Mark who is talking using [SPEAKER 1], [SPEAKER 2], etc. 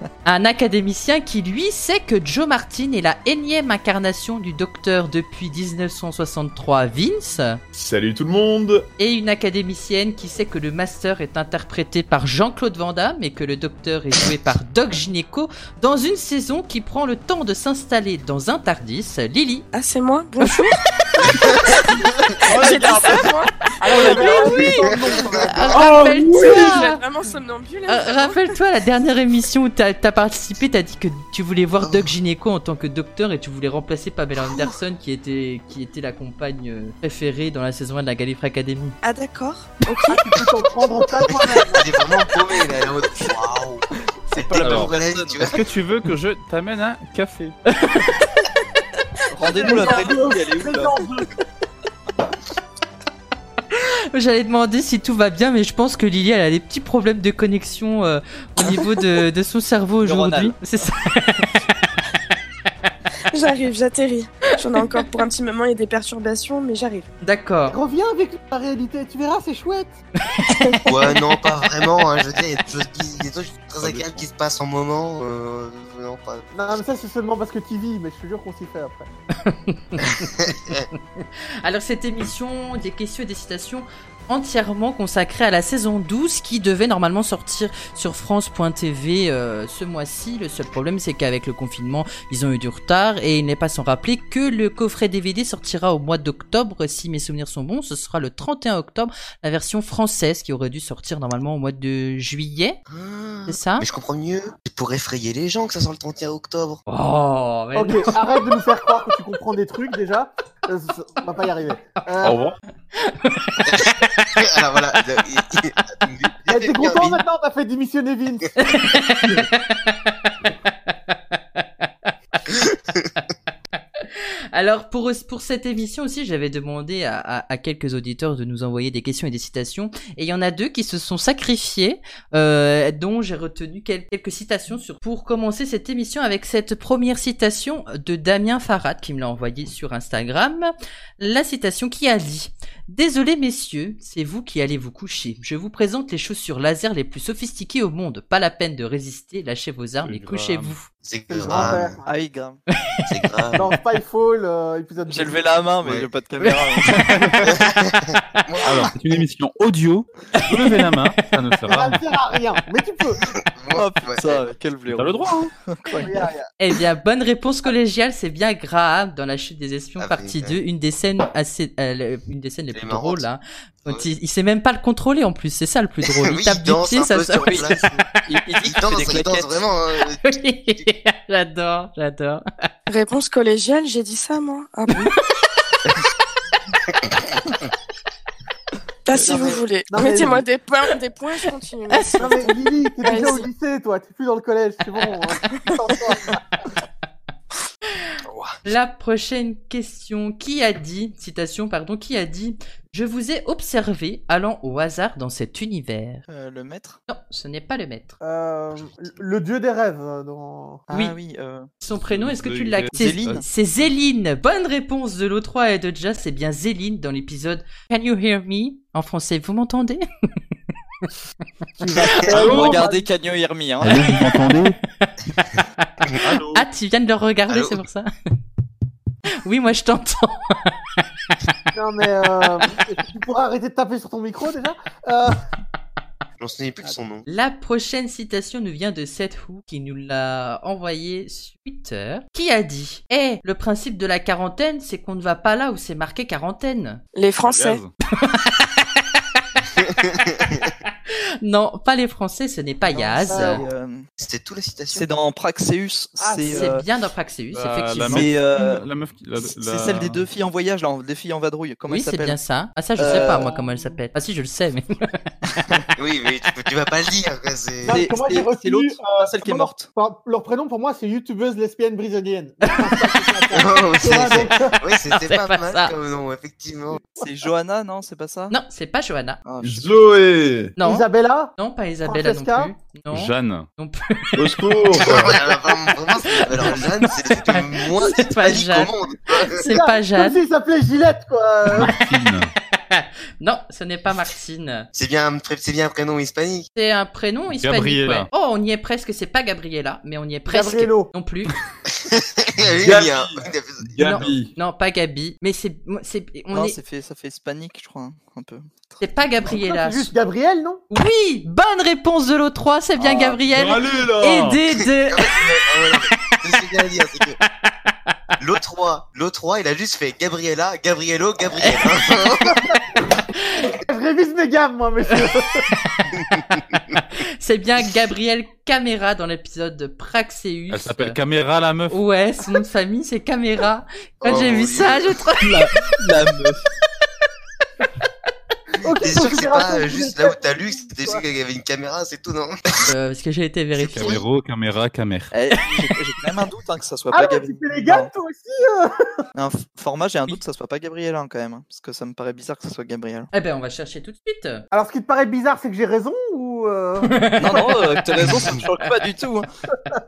[SPEAKER 1] Un académicien qui lui sait que Joe Martin est la énième incarnation du docteur depuis 1963 Vince.
[SPEAKER 2] Salut tout le monde
[SPEAKER 1] Et une académicienne qui sait que le master est interprété par Jean-Claude Van Damme et que le docteur est joué par Doc Gineco dans une saison qui prend le temps de s'installer dans un Tardis, Lily.
[SPEAKER 3] Ah, c'est moi Bonjour
[SPEAKER 4] J'ai dit ça
[SPEAKER 1] Ah Rappelle-toi
[SPEAKER 3] Vraiment somnambule
[SPEAKER 1] Ah. Euh, Rappelle-toi la dernière émission où t'as as participé, t'as dit que tu voulais voir Doc Gineco en tant que docteur et tu voulais remplacer Pamela Anderson qui était, qui était la compagne euh, préférée dans la saison 1 de la Gallifrey Academy.
[SPEAKER 3] Ah, d'accord.
[SPEAKER 5] Ah, tu peux t'en prendre ça toi-même.
[SPEAKER 6] Il est vraiment paumé là. il est en mode, Waouh. C'est pas la
[SPEAKER 7] Alors,
[SPEAKER 6] même réalité, tu vois.
[SPEAKER 7] Est-ce que tu veux que je t'amène un café
[SPEAKER 4] Rendez-nous la vraie Lily, elle est où là
[SPEAKER 1] J'allais demander si tout va bien, mais je pense que Lily, elle a des petits problèmes de connexion euh, au niveau de, de son cerveau aujourd'hui.
[SPEAKER 4] Neuronal.
[SPEAKER 1] C'est ça.
[SPEAKER 3] J'arrive, j'atterris. J'en ai encore pour un petit moment, il y a des perturbations, mais j'arrive.
[SPEAKER 1] D'accord.
[SPEAKER 5] Reviens avec la réalité, tu verras, c'est chouette.
[SPEAKER 6] Ouais, non, pas vraiment. hein, Je veux dire, il y a des choses qui- des trucs très agréables qui se passent en moment. euh, Non, pas.
[SPEAKER 5] Non, mais ça, c'est seulement parce que tu vis, mais je te jure qu'on s'y fait après.
[SPEAKER 1] Alors, cette émission, des questions et des citations entièrement consacrée à la saison 12 qui devait normalement sortir sur France.tv euh, ce mois-ci. Le seul problème, c'est qu'avec le confinement, ils ont eu du retard et il n'est pas sans rappeler que le coffret DVD sortira au mois d'octobre. Si mes souvenirs sont bons, ce sera le 31 octobre, la version française qui aurait dû sortir normalement au mois de juillet. C'est ça
[SPEAKER 6] Mais je comprends mieux. C'est pour effrayer les gens que ça sort le 31 octobre.
[SPEAKER 1] Oh, mais
[SPEAKER 5] Ok, arrête de nous faire croire que tu comprends des trucs déjà. Euh, ça- On va pas y arriver.
[SPEAKER 4] Ah.
[SPEAKER 5] Euh,
[SPEAKER 6] Alors voilà. le- il-
[SPEAKER 5] Eh,
[SPEAKER 6] il-
[SPEAKER 5] T'es content maintenant, t'as fait démissionner Vince.
[SPEAKER 1] Alors pour, pour cette émission aussi, j'avais demandé à, à- à quelques auditeurs de nous envoyer des questions et des citations. Et il y en a deux qui se sont sacrifiés, euh, dont j'ai retenu quel- quelques citations sur, pour commencer cette émission avec cette première citation de Damien Farad qui me l'a envoyée sur Instagram. La citation qui a dit Désolé messieurs, c'est vous qui allez vous coucher. Je vous présente les chaussures laser les plus sophistiquées au monde. Pas la peine de résister, lâchez vos armes et
[SPEAKER 7] Grave.
[SPEAKER 1] couchez-vous.
[SPEAKER 6] C'est
[SPEAKER 5] C'est le grand-père.
[SPEAKER 6] grave.
[SPEAKER 4] Aïe, Ah grave.
[SPEAKER 6] C'est grave.
[SPEAKER 5] Dans Spyfall, euh, épisode
[SPEAKER 4] J'ai
[SPEAKER 5] 2.
[SPEAKER 4] levé la main, mais
[SPEAKER 6] Ouais.
[SPEAKER 4] j'ai pas de caméra.
[SPEAKER 7] Alors, c'est une émission audio. Vous levez la main, ça ne
[SPEAKER 5] Ça
[SPEAKER 7] sera.
[SPEAKER 4] Ah,
[SPEAKER 5] ne sert à rien, mais tu peux.
[SPEAKER 4] oh
[SPEAKER 6] Ouais.
[SPEAKER 4] putain, quel blaireau.
[SPEAKER 7] T'as le droit, hein
[SPEAKER 5] Regarde,
[SPEAKER 1] Eh bien, bonne réponse collégiale, c'est bien Graham dans La chute des espions,
[SPEAKER 6] Ah,
[SPEAKER 1] partie
[SPEAKER 6] oui,
[SPEAKER 1] 2, une des scènes assez, euh, le- une des scènes les
[SPEAKER 6] Elle est
[SPEAKER 1] plus
[SPEAKER 6] marrante. Ah
[SPEAKER 1] drôles, là.
[SPEAKER 6] Ouais.
[SPEAKER 1] Il, il sait même pas le contrôler, en plus, c'est ça le plus drôle. Il
[SPEAKER 6] Oui,
[SPEAKER 1] tape
[SPEAKER 6] il
[SPEAKER 1] du
[SPEAKER 6] danse
[SPEAKER 1] pied,
[SPEAKER 6] un
[SPEAKER 1] ça
[SPEAKER 6] peu
[SPEAKER 1] sort.
[SPEAKER 6] sur place.
[SPEAKER 4] Il, il dit
[SPEAKER 6] Il
[SPEAKER 4] qu'il fait
[SPEAKER 6] danse,
[SPEAKER 4] des
[SPEAKER 6] il danse
[SPEAKER 4] claquettes.
[SPEAKER 6] vraiment. hein.
[SPEAKER 1] Oui, j'adore, j'adore.
[SPEAKER 3] Réponse collégiale, j'ai dit ça, moi. Ah bon Bah, si
[SPEAKER 5] Non,
[SPEAKER 3] vous
[SPEAKER 5] mais-
[SPEAKER 3] voulez.
[SPEAKER 5] non, mais-
[SPEAKER 3] Mettez-moi des points, des points, je continue. Merci.
[SPEAKER 5] Non mais Lily, t'es
[SPEAKER 3] Ouais,
[SPEAKER 5] déjà au
[SPEAKER 3] c'est-
[SPEAKER 5] lycée toi, t'es plus dans le collège, c'est bon. hein. T'en sors.
[SPEAKER 1] La prochaine question. Qui a dit, citation, pardon, qui a dit, je vous ai observé allant au hasard dans cet univers?
[SPEAKER 4] Euh, le maître
[SPEAKER 1] Non, ce n'est pas le maître.
[SPEAKER 5] Euh, le dieu des rêves euh, dans...
[SPEAKER 4] Ah
[SPEAKER 1] Oui.
[SPEAKER 4] oui euh,
[SPEAKER 1] Son prénom, est-ce que tu
[SPEAKER 7] Euh,
[SPEAKER 1] l'as c'est-
[SPEAKER 4] Zéline.
[SPEAKER 1] C'est Zéline. Bonne réponse de l'O3 et de Jazz, c'est bien Zéline dans l'épisode Can You Hear Me En français, vous m'entendez
[SPEAKER 5] Tu vas
[SPEAKER 4] Regardez
[SPEAKER 5] tellement-
[SPEAKER 4] Ah, Regardez Canyon Hermie. Hein.
[SPEAKER 7] Allô, vous m'entendez
[SPEAKER 6] Allô
[SPEAKER 1] Ah, tu viens de le regarder,
[SPEAKER 6] Oh. Allô
[SPEAKER 1] c'est pour ça Oui, moi je t'entends.
[SPEAKER 5] Non mais euh, tu pourras arrêter de taper sur ton micro déjà. Euh,
[SPEAKER 6] J'en sais plus de son nom.
[SPEAKER 1] La prochaine citation nous vient de Seth Who qui nous l'a envoyée sur Twitter. Qui a dit Eh, le principe de la quarantaine, c'est qu'on ne va pas là où c'est marqué quarantaine.
[SPEAKER 3] Les Français.
[SPEAKER 1] Non, pas les Français, ce n'est pas Yaz.
[SPEAKER 4] C'est, euh,
[SPEAKER 6] C'était tout la citation.
[SPEAKER 4] c'est dans Praxeus.
[SPEAKER 5] Ah,
[SPEAKER 4] c'est
[SPEAKER 1] C'est
[SPEAKER 4] euh,
[SPEAKER 1] bien dans Praxeus,
[SPEAKER 7] Bah,
[SPEAKER 1] effectivement.
[SPEAKER 7] la meuf-
[SPEAKER 4] c'est, euh,
[SPEAKER 7] La meuf qui. la-
[SPEAKER 4] c'est
[SPEAKER 7] la-
[SPEAKER 4] celle des deux filles en voyage, là, en- des filles en vadrouille. Comment
[SPEAKER 1] oui,
[SPEAKER 4] elle
[SPEAKER 1] c'est
[SPEAKER 4] s'appelle
[SPEAKER 1] bien ça. Ah, ça, je sais
[SPEAKER 4] Euh,
[SPEAKER 1] pas, moi, comment elle s'appelle. Ah, si, je le sais, mais.
[SPEAKER 6] Oui, mais tu, tu vas pas le dire. quoi, C'est
[SPEAKER 5] Non, parce que moi, j'ai
[SPEAKER 4] c'est-
[SPEAKER 5] retenu,
[SPEAKER 4] c'est l'autre,
[SPEAKER 5] euh,
[SPEAKER 4] celle qui est
[SPEAKER 5] comment-
[SPEAKER 4] morte.
[SPEAKER 5] par- leur prénom pour moi c'est youtubeuse lesbienne brisonienne.
[SPEAKER 6] Oh,
[SPEAKER 5] Tu vois,
[SPEAKER 6] c'est- c'est-
[SPEAKER 5] donc,
[SPEAKER 6] Oui, c'était
[SPEAKER 1] C'est
[SPEAKER 6] pas,
[SPEAKER 1] pas
[SPEAKER 6] mal
[SPEAKER 1] ça.
[SPEAKER 6] comme nom, effectivement.
[SPEAKER 4] C'est Johanna, non C'est pas ça
[SPEAKER 1] Non, c'est pas Johanna.
[SPEAKER 4] Ah, je-
[SPEAKER 2] Zoé
[SPEAKER 1] Non.
[SPEAKER 5] Isabella,
[SPEAKER 1] Non, pas Isabella non
[SPEAKER 5] Francesca
[SPEAKER 1] plus. Non.
[SPEAKER 7] Jeanne.
[SPEAKER 1] non plus.
[SPEAKER 2] Au secours
[SPEAKER 6] Alors, vraiment, vraiment, c'est- alors, Jeanne, c'est- c'était moins
[SPEAKER 1] C'est pas
[SPEAKER 6] dit
[SPEAKER 1] Jeanne.
[SPEAKER 6] comment
[SPEAKER 1] C'est pas
[SPEAKER 5] comme
[SPEAKER 1] Jeanne.
[SPEAKER 5] s'il s'appelait Gillette quoi. Euh,
[SPEAKER 7] Martine.
[SPEAKER 1] Non, ce n'est pas Martine.
[SPEAKER 6] C'est bien, un pré- c'est bien un prénom hispanique.
[SPEAKER 1] C'est un prénom hispanique.
[SPEAKER 7] Gabriella.
[SPEAKER 1] ouais. Oh, on y est presque. C'est pas Gabriella, mais on y est presque.
[SPEAKER 5] Gabriello.
[SPEAKER 1] Non plus.
[SPEAKER 6] Oui, il y a-
[SPEAKER 2] Gabi.
[SPEAKER 6] il y a- il y a-
[SPEAKER 2] Gabi
[SPEAKER 1] Non, pas Gabi. Mais c'est, c'est, on
[SPEAKER 4] Non,
[SPEAKER 1] est.
[SPEAKER 4] ça fait, ça fait hispanique, je crois, hein, un peu.
[SPEAKER 1] C'est pas
[SPEAKER 5] C'est
[SPEAKER 1] Gabriella.
[SPEAKER 5] juste Gabriel non
[SPEAKER 1] Oui, bonne réponse de l'O3. C'est bien
[SPEAKER 4] Ah,
[SPEAKER 1] Gabriel.
[SPEAKER 2] Allez là
[SPEAKER 1] Aidé de.
[SPEAKER 6] Ah ouais, ouais, ouais, c'est ce que j'allais dire, c'est que L'O3, l'O3, il a juste fait Gabriella, Gabriello, Gabriel.
[SPEAKER 5] Je révise mes gammes moi monsieur.
[SPEAKER 1] C'est bien Gabriel Caméra dans l'épisode de Praxeus.
[SPEAKER 7] Elle s'appelle Caméra la
[SPEAKER 4] Oh,
[SPEAKER 7] meuf.
[SPEAKER 1] Ouais, son nom de famille c'est Caméra. Quand
[SPEAKER 6] Oh,
[SPEAKER 1] j'ai
[SPEAKER 6] mon
[SPEAKER 1] vu
[SPEAKER 6] Dieu.
[SPEAKER 1] ça, j'ai trop.
[SPEAKER 5] Ok,
[SPEAKER 6] T'es sûr que c'est pas euh,
[SPEAKER 5] considération
[SPEAKER 6] juste
[SPEAKER 5] que
[SPEAKER 6] là où
[SPEAKER 5] vous
[SPEAKER 6] t'as lu, c'était juste qu'il y avait une caméra, c'est tout, non
[SPEAKER 1] Euh, parce que j'ai été vérifié.
[SPEAKER 7] Caméro, caméra, caméra.
[SPEAKER 4] Eh, J'ai j'ai quand même un doute hein, que ça soit
[SPEAKER 5] Ah
[SPEAKER 4] pas
[SPEAKER 5] ouais, tu
[SPEAKER 4] Gabriel.
[SPEAKER 5] fais les gammes toi aussi
[SPEAKER 4] Un f- format, j'ai un doute que ça soit pas Gabriel hein, quand même. hein, parce que ça me paraît bizarre que ça soit Gabriel.
[SPEAKER 1] Eh ben, on va chercher tout de suite.
[SPEAKER 5] Alors ce qui te paraît bizarre c'est que j'ai raison ou... euh,
[SPEAKER 4] Non, non, euh, t'as raison, ça me choque pas du tout. hein.